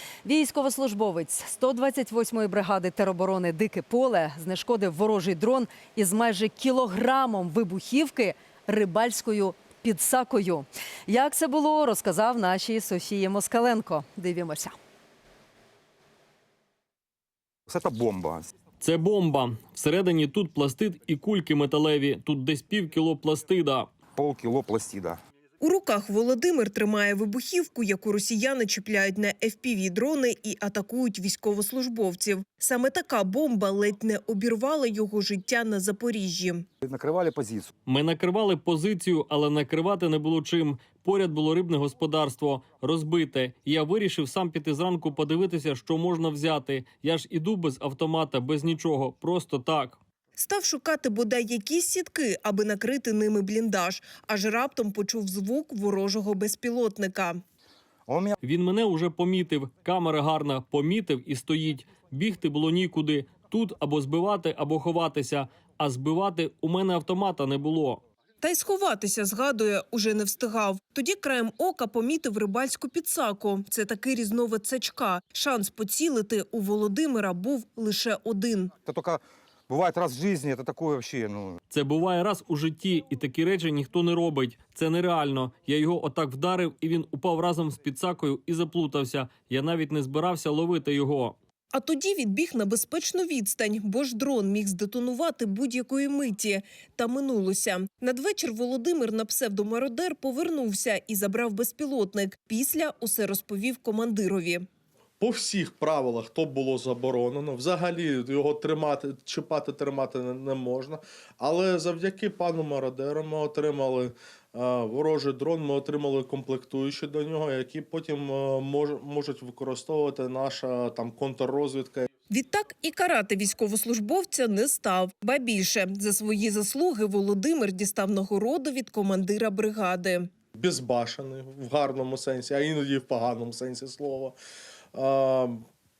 Військовослужбовець 128-ї бригади тероборони Дике поле знешкодив ворожий дрон із майже кілограмом вибухівки рибальською підсакою. Як це було, розказав нашій Софії Москаленко. Дивімося. Це бомба. Це бомба. Всередині тут пластид і кульки металеві. Тут десь пів кіло пластида. Полкіло пластида. У руках Володимир тримає вибухівку, яку росіяни чіпляють на FPV-дрони і атакують військовослужбовців. Саме така бомба ледь не обірвала його життя на Запоріжжі. Накривали позицію. Ми накривали позицію, але накривати не було чим. Поряд було рибне господарство, розбите. Я вирішив сам піти зранку подивитися, що можна взяти. Я ж іду без автомата, без нічого, просто так. Став шукати бодай якісь сітки, аби накрити ними бліндаж, аж раптом почув звук ворожого безпілотника. Він мене уже помітив. Камера гарна, помітив і стоїть. Бігти було нікуди. Тут або збивати, або ховатися. А збивати у мене автомата не було. Та й сховатися, згадує, уже не встигав. Тоді краєм ока помітив рибальську підсаку. Це такий різновид сачка. Шанс поцілити у Володимира був лише один. це буває раз в житті, це таке вообще, ну. Це буває раз у житті, і такі речі ніхто не робить. Це нереально. Я його отак вдарив, і він упав разом з підсакою і заплутався. Я навіть не збирався ловити його. А тоді відбіг на безпечну відстань, бо ж дрон міг здетонувати будь-якої миті. Та минулося. Надвечір Володимир на псевдомародер повернувся і забрав безпілотник. Після усе розповів командирові. По всіх правилах то було заборонено. Взагалі його тримати, чіпати, тримати не, можна. Але завдяки пану мародеру ми отримали е, ворожий дрон, ми отримали комплектуючі до нього, які потім е, мож, можуть використовувати наша там контррозвідка. Відтак і карати військовослужбовця не став. Ба більше за свої заслуги Володимир дістав нагороду від командира бригади. Безбашений в гарному сенсі, а іноді в поганому сенсі слова. Е,